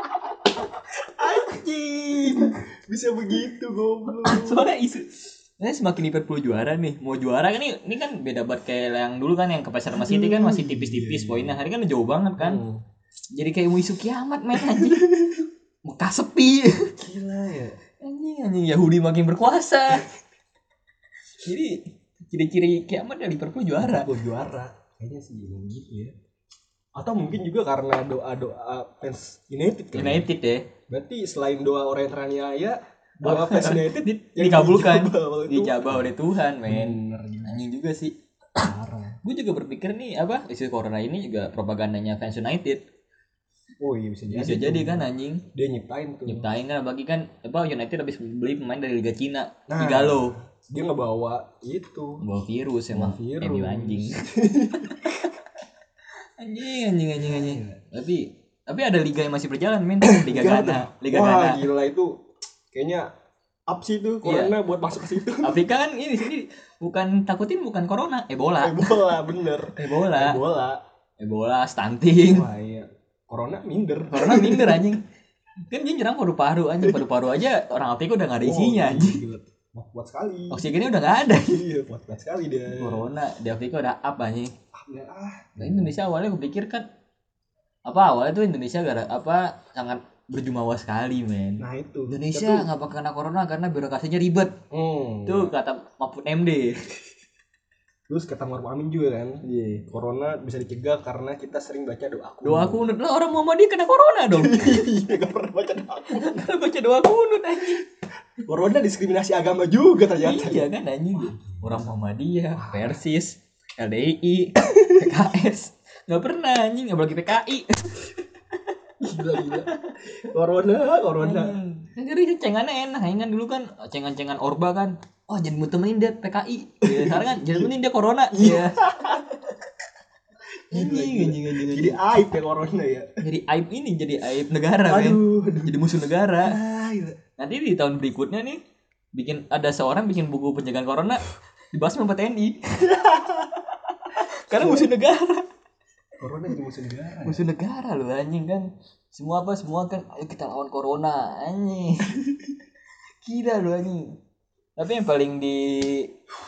anjing bisa begitu goblok Soalnya isu Nah, semakin Liverpool juara nih, mau juara kan ini, ini kan beda banget kayak yang dulu kan yang ke pasar sama City kan masih tipis-tipis poinnya. Hari kan jauh banget kan. Iya, Hmm. Jadi kayak mau isu kiamat men anjing. Muka sepi. gila ya Anjing, anjing Yahudi makin berkuasa. Jadi ciri-ciri kiamat dari Liverpool juara. Liverpool juara kayaknya sih emang gitu ya atau mungkin juga karena doa doa fans United kan United ya. berarti selain doa orang yang teraniaya doa fans United Di- yang dikabulkan, dijabah oleh Tuhan. dijabah oleh Tuhan, men. bener gila. Anjing juga sih. parah Gue juga berpikir nih apa isu corona ini juga propagandanya fans United. oh iya bisa jadi Bisa tuh. jadi kan anjing. dia nyiptain tuh Nyiptain kan bagi kan apa United habis beli pemain dari Liga Cina, Nah. Igalo. dia ngebawa itu Bawa virus emang. virus. MU anjing. anjing, anjing, anjing, anjing. Tapi tapi ada liga yang masih berjalan, Min. Liga Gila Ghana, tuh. Liga Wah, Ghana. gila itu kayaknya up sih itu Iya. corona buat masuk ke situ Afrika kan ini sini bukan takutin bukan corona, Ebola. bola bener Ebola, bola Ebola, stunting. wah iya corona minder Corona minder anjing. Kan dia nyerang paru-paru anjing, paru-paru aja orang Afrika udah gak ada isinya Oh, anjing. gila. Oh. Wah, kuat sekali Oksigennya udah gak ada. iya kuat kuat sekali dia Corona di Afrika udah up anjing. Ah, ya, ah. Nah, Indonesia awalnya gue pikir kan apa awalnya tuh Indonesia gara apa sangat berjumawa sekali men. nah itu Indonesia Iya. nggak bakal kena corona karena birokrasinya ribet. hmm. Tuh kata Mahfud MD. terus kata Maruf Amin juga kan Iya. corona bisa dicegah karena kita sering baca doa kunut. Doa kunut lah orang Muhammadiyah kena corona dong. Iya, nggak pernah baca doa kunut. karena baca doa kunut anjing. corona diskriminasi agama juga ternyata iya kan anjing. Orang Muhammadiyah, Persis, LDI, PKS. Nggak pernah anjing, apalagi PKI. gila gila corona corona Kan jadi cengannya enak, kan dulu kan cengan-cengan Orba kan. Oh, jadi temenin dia PKI. Ya, sekarang kan jadi temenin dia corona. Iya. Gila, Anjing, gila. anjing, anjing, jadi anjing. aib ya corona ya Jadi aib ini jadi aib negara, men. aduh aduh Jadi musuh negara. Ah, gila. Nanti di tahun berikutnya nih bikin ada seorang bikin buku penjagaan corona dibahas sama TNI. Karena musuh negara. corona jadi musuh negara ya? musuh negara loh anjing kan semua apa semua kan ayo kita lawan corona anjing gila loh anjing tapi yang paling di